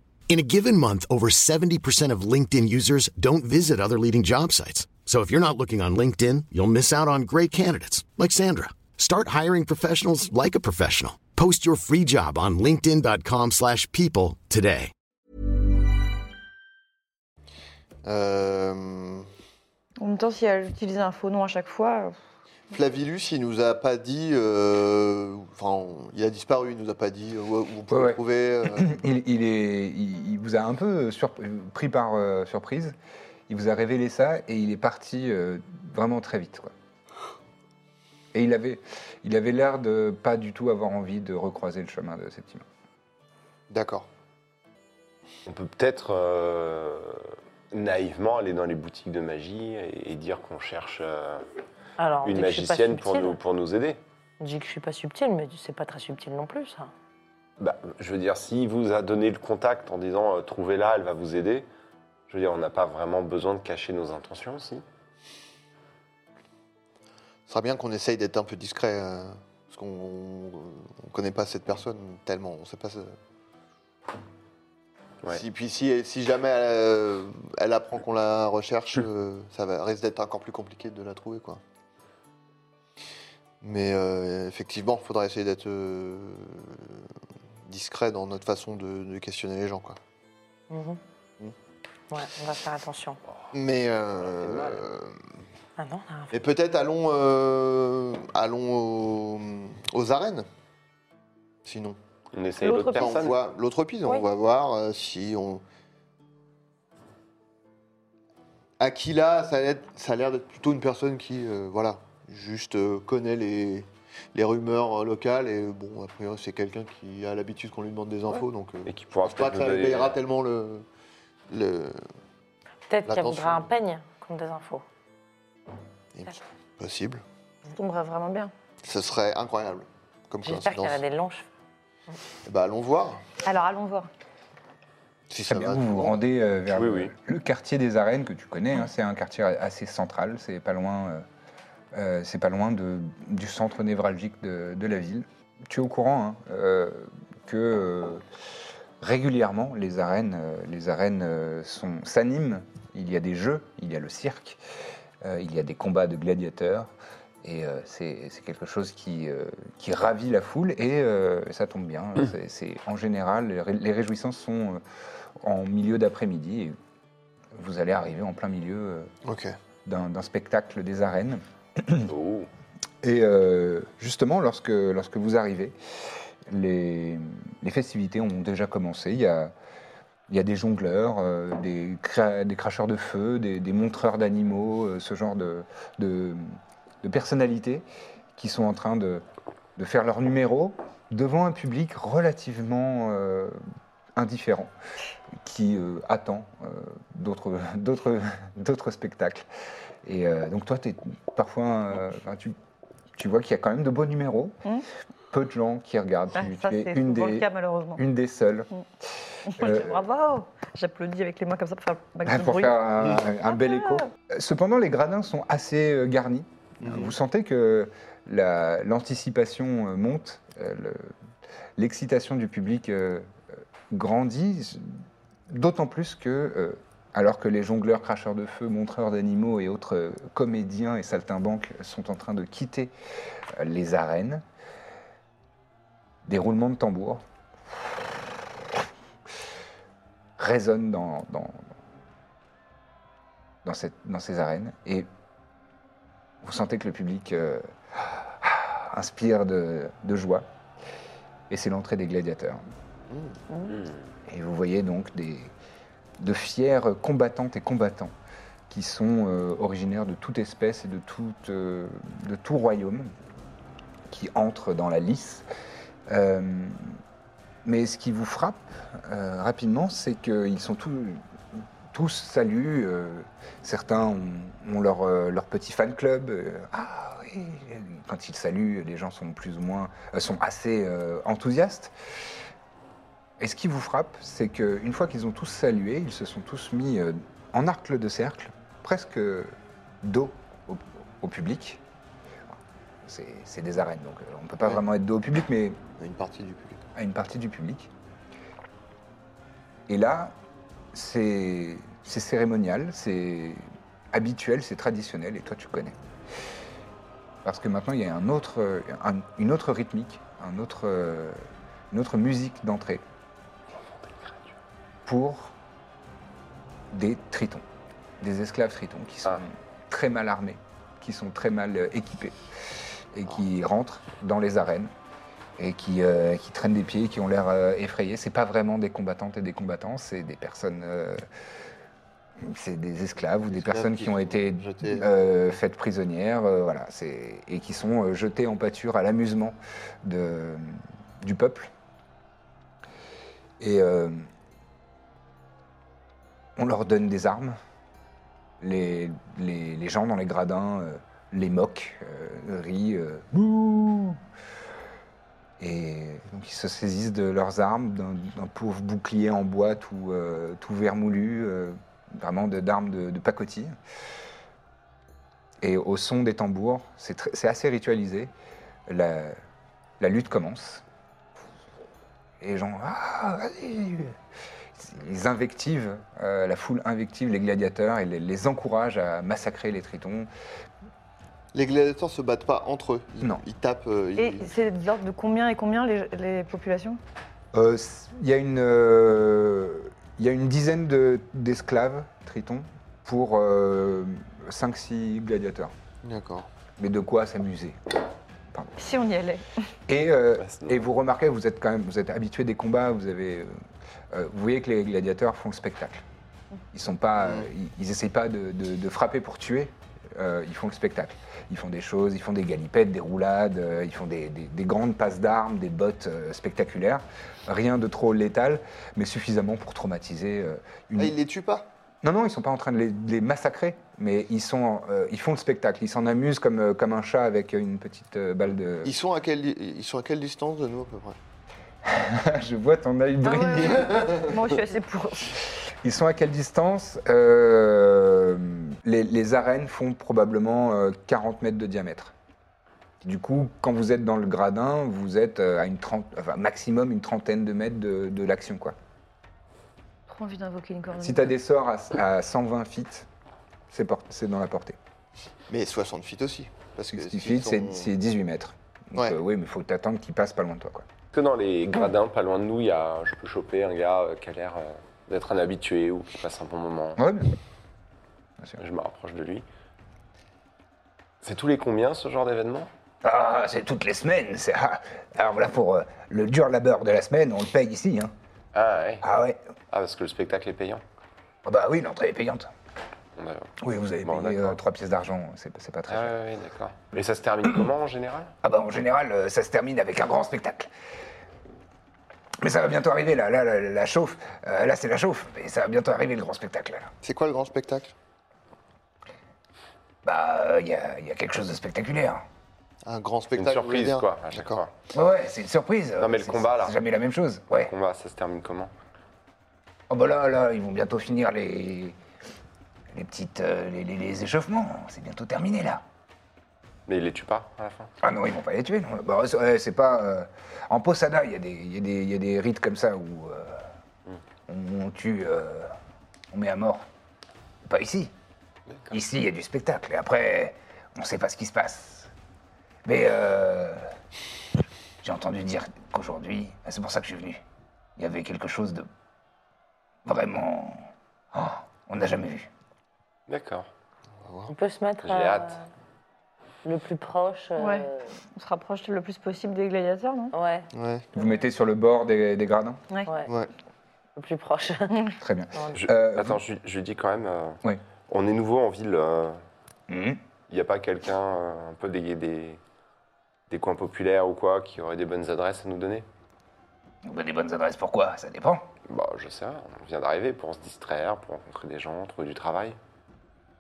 In a given month, over 70% of LinkedIn users don't visit other leading job sites. So if you're not looking on LinkedIn, you'll miss out on great candidates like Sandra. Start hiring professionals like a professional. Post your free job on linkedin.com/people slash people today. Euh, En même temps, si elle utilisait un faux nom à chaque fois, euh, Flavilus, il nous a pas dit. euh, Enfin, on- il a disparu, il nous a pas dit euh, où on peut Ouais, le ouais. trouver. euh, Il, il est, il, il vous a un peu surp- pris par euh, surprise. Il vous a révélé ça et il est parti euh, vraiment très vite. quoi. Et il avait, il avait l'air de pas du tout avoir envie de recroiser le chemin de Septima. D'accord. On peut peut-être euh, naïvement aller dans les boutiques de magie et, et dire qu'on cherche euh, Alors, une dis que je suis pas magicienne pour subtile. nous, pour nous aider. Dis que je suis pas subtil, mais c'est pas très subtil non plus, ça. Bah, je veux dire, s'il vous a donné le contact en disant euh, trouvez-la, elle va vous aider. Je veux dire, on n'a pas vraiment besoin de cacher nos intentions aussi. Ce sera bien qu'on essaye d'être un peu discret. euh, parce qu'on on connaît pas cette personne tellement, on sait pas. ce- Ouais. Si, puis si, si jamais elle, euh, elle apprend qu'on la recherche, euh, ça va, risque d'être encore plus compliqué de la trouver. quoi. Mais euh, effectivement, il faudra essayer d'être euh, discret dans notre façon de, de questionner les gens. Quoi. Mhm. Mm. Ouais, on va faire attention. Mais, Ça fait mal. euh, Ah non, on a un- mais peut-être allons, euh, allons aux, aux arènes. Sinon, On essaye L'autre l'autre Enfin, on personne. voit l'autre piste, Oui. on va voir euh, si on. Aquila, ça a l'air- ça a l'air d'être plutôt une personne qui, euh, voilà, juste euh, connaît les, les rumeurs euh, locales et euh, bon, a priori, c'est quelqu'un qui a l'habitude qu'on lui demande des infos, donc euh, Et qui je pourra pense pas peut-être que nous ça donner- éveillera tellement le, le- Peut-être qu'elle l'attention. voudra un peigne comme des infos. possible. ça tomberait vraiment bien. Ce serait incroyable comme J'espère qu'elle coïncidence. a des longs cheveux. Bah, allons voir Alors allons voir. si Très ça bien, va. vous vous rendez euh, vers Oui, le- oui. le quartier des arènes que tu connais. hein. c'est un quartier assez central. C'est pas loin, euh, euh, c'est pas loin de- du centre névralgique de, de la ville. Tu es au courant hein, euh, que euh, régulièrement les arènes, euh, les arènes euh, sont- s'animent. Il y a des jeux, il y a le cirque, euh, il y a des combats de gladiateurs. Et euh, c'est c'est quelque chose qui, euh, qui ravit la foule et euh, ça tombe bien. Mmh. C'est- c'est- en général, les ré- les réjouissances sont euh, en milieu d'après-midi et vous allez arriver en plein milieu euh, Ok. d'un d'un spectacle des arènes. Oh. Et euh, justement, lorsque, lorsque vous arrivez, les, les festivités ont déjà commencé. Il y a, il y a des jongleurs, euh, des, cra- des cracheurs de feu, des, des montreurs d'animaux, euh, ce genre de, de, de personnalités qui sont en train de, de faire leur numéro devant un public relativement euh, indifférent qui euh, attend euh, d'autres- d'autres d'autres spectacles. Et euh, donc toi, t'es parfois, euh, enfin, tu, tu vois qu'il y a quand même de beaux numéros, Mhm. peu de gens qui regardent. Ah, Tu- tu ça, es c'est une souvent le des, cas, malheureusement. une des seules Moi, je dis euh, Bravo J'applaudis avec les mains comme ça pour faire un max de Hein, pour Bah, bruit. faire un, un bel écho. Cependant, les gradins sont assez euh, garnis. Vous sentez que la- l'anticipation euh, monte, euh, le- l'excitation du public euh, euh, grandit, d'autant plus que, euh, alors que les jongleurs, cracheurs de feu, montreurs d'animaux et autres euh, comédiens et saltimbanques sont en train de quitter euh, les arènes, des roulements de tambour résonnent dans, dans, dans, cette- dans ces arènes et vous sentez que le public euh, inspire de, de joie. Et c'est l'entrée des gladiateurs. Et vous voyez donc des, de fiers combattantes et combattants qui sont euh, originaires de toute espèce et de tout, euh, de tout royaume, qui entrent dans la lice. Euh, mais ce qui vous frappe euh, rapidement, c'est qu'ils sont tous, tous saluts. euh, certains ont, ont leur, euh, leur petit fan club. euh, ah oui, euh, quand ils saluent, les gens sont plus ou moins euh, sont assez euh, enthousiastes. Et ce qui vous frappe, c'est qu'une fois qu'ils ont tous salué, ils se sont tous mis euh, en arc de cercle, presque dos au, au public. C'est c'est des arènes, donc euh, on ne peut pas Ouais. vraiment être dos au public, mais Une partie du public. à une partie du public. Et là, c'est c'est cérémonial, c'est habituel, c'est traditionnel, et toi tu connais. Parce que maintenant, il y a un autre, euh, un- une autre rythmique, un autre, euh, une autre musique d'entrée pour des tritons, des esclaves tritons qui sont Ah. très mal armés, qui sont très mal euh, équipés et Ah. qui rentrent dans les arènes et qui, euh, qui traînent des pieds, qui ont l'air euh, effrayés. C'est pas vraiment des combattantes et des combattants, c'est des personnes, euh, c'est des esclaves ou Des des esclaves personnes qui qui ont sont été jetées. euh, faites prisonnières, euh, voilà, c'est et qui sont euh, jetées en pâture à l'amusement de, du peuple. Et euh, on leur donne des armes. Les, les- les gens dans les gradins euh, les moquent, euh, rient, euh, Bouh et donc ils se saisissent de leurs armes, d'un d'un pauvre bouclier en bois tout, euh, tout vermoulu, euh, vraiment de- d'armes de, de pacotille. Et au son des tambours, c'est tr- c'est assez ritualisé, la, la lutte commence. Et les gens, ah, vas-y Ils invectivent, euh, la foule invective les gladiateurs et les, les encourage à massacrer les tritons. Les gladiateurs se battent pas entre eux. Ils, Non. Ils tapent. euh, ils- Et c'est de l'ordre de combien et combien les, les populations Euh, c- Il y a une, euh, il y a une dizaine de- d'esclaves tritons pour 5-6 gladiateurs. D'accord. Ah, Mais de quoi s'amuser. Si on y allait. Et, euh, Bah, c'est et vous remarquez, vous êtes quand même, vous êtes habitué des combats, vous avez, euh, euh, vous voyez que les gladiateurs font le spectacle. Ils sont Mm. pas, euh, ils, ils essayent pas de, de- de frapper pour tuer. euh, ils font le spectacle. Ils font des choses, ils font des galipettes, des roulades, euh, ils font des, des- des grandes passes d'armes, des bottes euh, spectaculaires. Rien de trop létal, mais suffisamment pour traumatiser euh, une. Ah, ils les tuent pas Non, non, ils sont pas en train de les, de les massacrer, mais ils sont, euh, ils font le spectacle. Ils s'en amusent comme, euh, comme un chat avec une petite euh, balle de. Ils sont à quelle ils sont à quelle distance de nous à peu près Je vois ton œil Ah ouais, briller. ouais. Moi, je suis assez pour. Ils sont à quelle distance Euh, les, les arènes font probablement euh, 40 mètres de diamètre. Du coup, quand vous êtes dans le gradin, vous êtes euh, à une trente, enfin, maximum une trentaine de mètres de, de l'action. quoi. Trop envie d'invoquer une corne. Si tu as des sorts à, à 120 feet, c'est por- c'est dans la portée. Mais 60 feet aussi. Parce que 60 s'ils feet, c'est- sont- c'est 18 mètres. Donc, Ouais. euh, oui, mais il faut t'attendre qu'ils passent pas loin de toi. Quoi. Est-ce que dans les gradins, pas loin de nous, il y a, je peux choper un gars euh, qui a l'air euh, d'être un habitué ou qui passe un bon moment Ouais, bien sûr. Je me rapproche de lui. C'est tous les combien ce genre d'événement Ah, c'est toutes les semaines. c'est- ah, alors voilà pour euh, le dur labeur de la semaine, on le paye ici. Hein. Ah ouais. Ah ouais. Ah, parce que le spectacle est payant. Ah bah oui, l'entrée est payante. On a- Oui, vous avez Bon, payé d'accord. euh, trois pièces d'argent, c'est c'est pas très Ah cher. ouais, ouais, d'accord. Et ça se termine comment en général Ah bah en général, euh, ça se termine avec un grand spectacle. Mais ça va bientôt arriver là, là, la, la chauffe. Euh, là, c'est la chauffe. Et ça va bientôt arriver le grand spectacle. Là. C'est quoi le grand spectacle Bah, il y, a- y a quelque chose de spectaculaire. Un grand Une spectacle vous surprise voulez dire quoi. à chaque D'accord. fois. Ouais, ouais, c'est une surprise. Non, mais le C'est- combat, là. C'est jamais la même chose. Ouais. Combat, ça se termine comment Oh bah là, là, ils vont bientôt finir les les petites euh, les, les- les échauffements. C'est bientôt terminé là. Mais il les tue pas à la fin Ah non, ils vont pas les tuer. Non. Bah, c'est ouais, c'est pas euh, en Posada, il y, a des- il y a des- il y a des rites comme ça où euh, on, on tue, euh, on met à mort. Pas ici. Ici, il y a du spectacle. Et après, on sait pas ce qui se passe. Mais euh, j'ai entendu dire qu'aujourd'hui, ah, c'est pour ça que je suis venu. Il y avait quelque chose de vraiment, oh, on n'a jamais vu. D'accord. On peut se mettre J'ai euh, hâte. le plus proche. euh, Ouais. On se rapproche le plus possible des gladiateurs, non ouais, Ouais. Vous mettez sur le bord des, gradins. ouais, Ouais. le plus proche. Très bien. Je- Euh, Attends, je, je dis quand même. euh, Oui. On est nouveau en ville. euh, Hmm. Il n'y a pas quelqu'un, euh, un peu des, des, des coins populaires ou quoi, qui aurait des bonnes adresses à nous donner Des bonnes adresses, pourquoi Ça dépend. Bah, je sais, pas, on vient d'arriver pour se distraire, pour rencontrer des gens, trouver du travail.